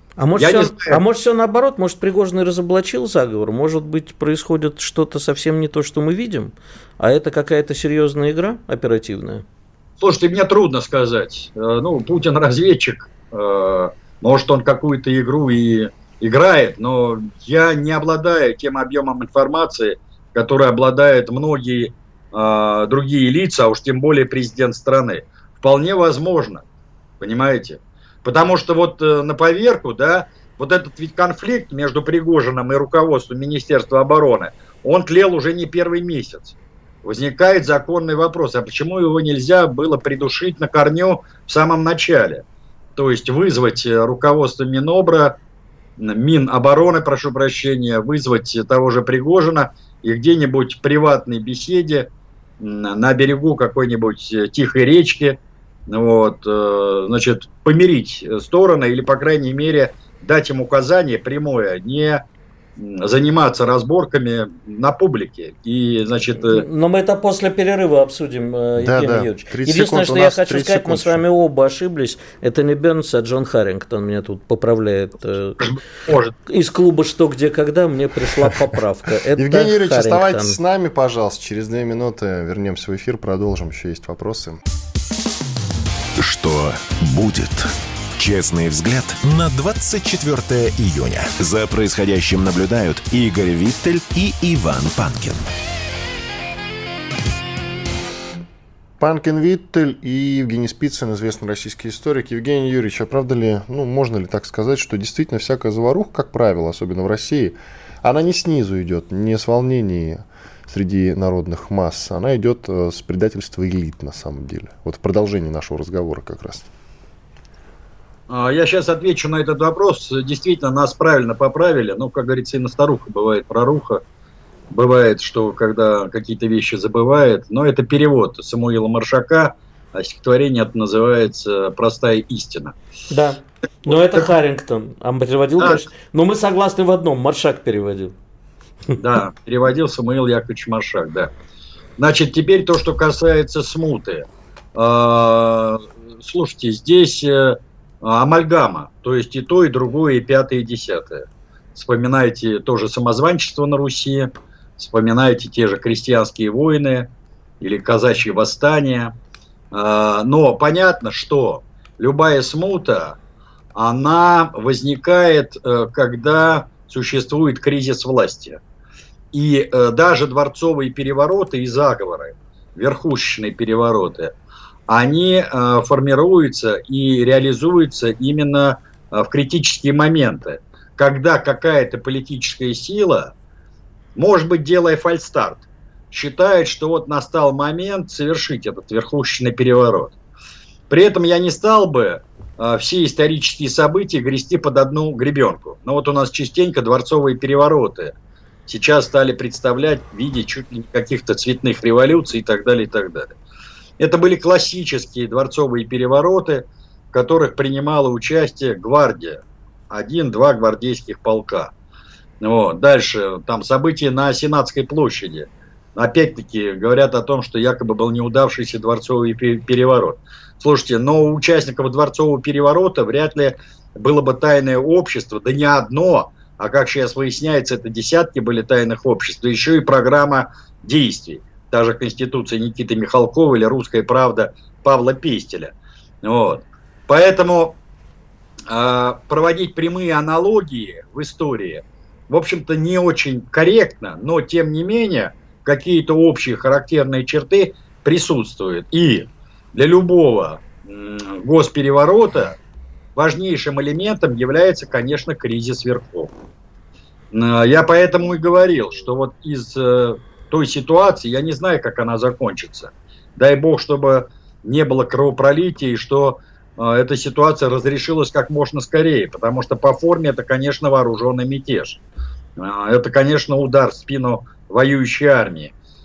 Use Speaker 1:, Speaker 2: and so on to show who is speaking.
Speaker 1: А может, все, а может все наоборот, может Пригожин разоблачил заговор, может быть происходит что-то совсем не то, что мы видим, а это какая-то серьезная игра оперативная?
Speaker 2: Слушайте, мне трудно сказать. Э, ну, Путин разведчик, э, может он какую-то игру и играет, но я не обладаю тем объемом информации, который обладают многие э, другие лица, а уж тем более президент страны. Вполне возможно, понимаете? Потому что вот э, на поверку, да, вот этот ведь конфликт между Пригожиным и руководством Министерства обороны, он тлел уже не первый месяц. Возникает законный вопрос, а почему его нельзя было придушить на корню в самом начале? То есть вызвать э, руководство Минобра, Минобороны, прошу прощения, вызвать того же Пригожина и где-нибудь в приватной беседе на берегу какой-нибудь э, тихой речки, вот, э, значит, помирить стороны или, по крайней мере, дать им указание прямое, не заниматься разборками на публике. И, значит... Э,
Speaker 1: Но мы это после перерыва обсудим, да, Евгений да. Юрьевич. Единственное, что я хочу сказать, секунд. мы с вами оба ошиблись. Это не Бернс, а Джон Харрингтон меня тут поправляет. Может. Из клуба «Что, где, когда» мне пришла поправка.
Speaker 3: Это Евгений Юрьевич, оставайтесь с нами, пожалуйста. Через две минуты вернемся в эфир, продолжим. Еще есть вопросы.
Speaker 4: Что будет? Честный взгляд на 24 июня. За происходящим наблюдают Игорь Виттель и Иван Панкин.
Speaker 3: Панкин Виттель и Евгений Спицын, известный российский историк. Евгений Юрьевич, а правда ли, ну, можно ли так сказать, что действительно всякая заваруха, как правило, особенно в России, она не снизу идет, не с волнений среди народных масс, она идет э, с предательства элит на самом деле. Вот в продолжении нашего разговора как раз.
Speaker 2: а, я сейчас отвечу на этот вопрос. Действительно, нас правильно поправили. Ну, как говорится, и на старуха бывает проруха. Бывает, что когда какие-то вещи забывает. Но это перевод Самуила Маршака. А стихотворение это называется «Простая истина».
Speaker 1: Да. Но это Харрингтон. А переводил, да. конечно. Но мы согласны в одном. Маршак переводил.
Speaker 2: Да, переводил Самуил Яковлевич Маршак, да. Значит, теперь то, что касается смуты. А, слушайте, здесь э, амальгама, то есть и то, и другое, и пятое, и десятое. Вспоминайте тоже самозванчество на Руси, вспоминайте те же крестьянские войны или казачьи восстания. А, но понятно, что любая смута, она возникает, э, когда существует кризис власти. И э, даже дворцовые перевороты и заговоры, верхушечные перевороты, они э, формируются и реализуются именно в критические моменты, когда какая-то политическая сила, может быть, делая фальстарт, считает, что вот настал момент совершить этот верхушечный переворот. При этом я не стал бы э, все исторические события грести под одну гребенку. Но вот у нас частенько дворцовые перевороты сейчас стали представлять в виде чуть ли не каких-то цветных революций и так далее, и так далее. Это были классические дворцовые перевороты, в которых принимала участие гвардия. Один-два гвардейских полка. Вот. Дальше, там события на Сенатской площади – опять-таки говорят о том, что якобы был неудавшийся дворцовый переворот. Слушайте, но у участников дворцового переворота вряд ли было бы тайное общество, да не одно, а как сейчас выясняется, это десятки были тайных обществ, да еще и программа действий. Та же Конституция Никиты Михалкова или Русская правда Павла Пестеля. Вот. Поэтому э, проводить прямые аналогии в истории, в общем-то, не очень корректно, но тем не менее – какие-то общие характерные черты присутствуют. И для любого госпереворота важнейшим элементом является, конечно, кризис верхов. Я поэтому и говорил, что вот из э, той ситуации, я не знаю, как она закончится. Дай бог, чтобы не было кровопролития, и что э, эта ситуация разрешилась как можно скорее, потому что по форме это, конечно, вооруженный мятеж. Э, это, конечно, удар в спину воюющей армии.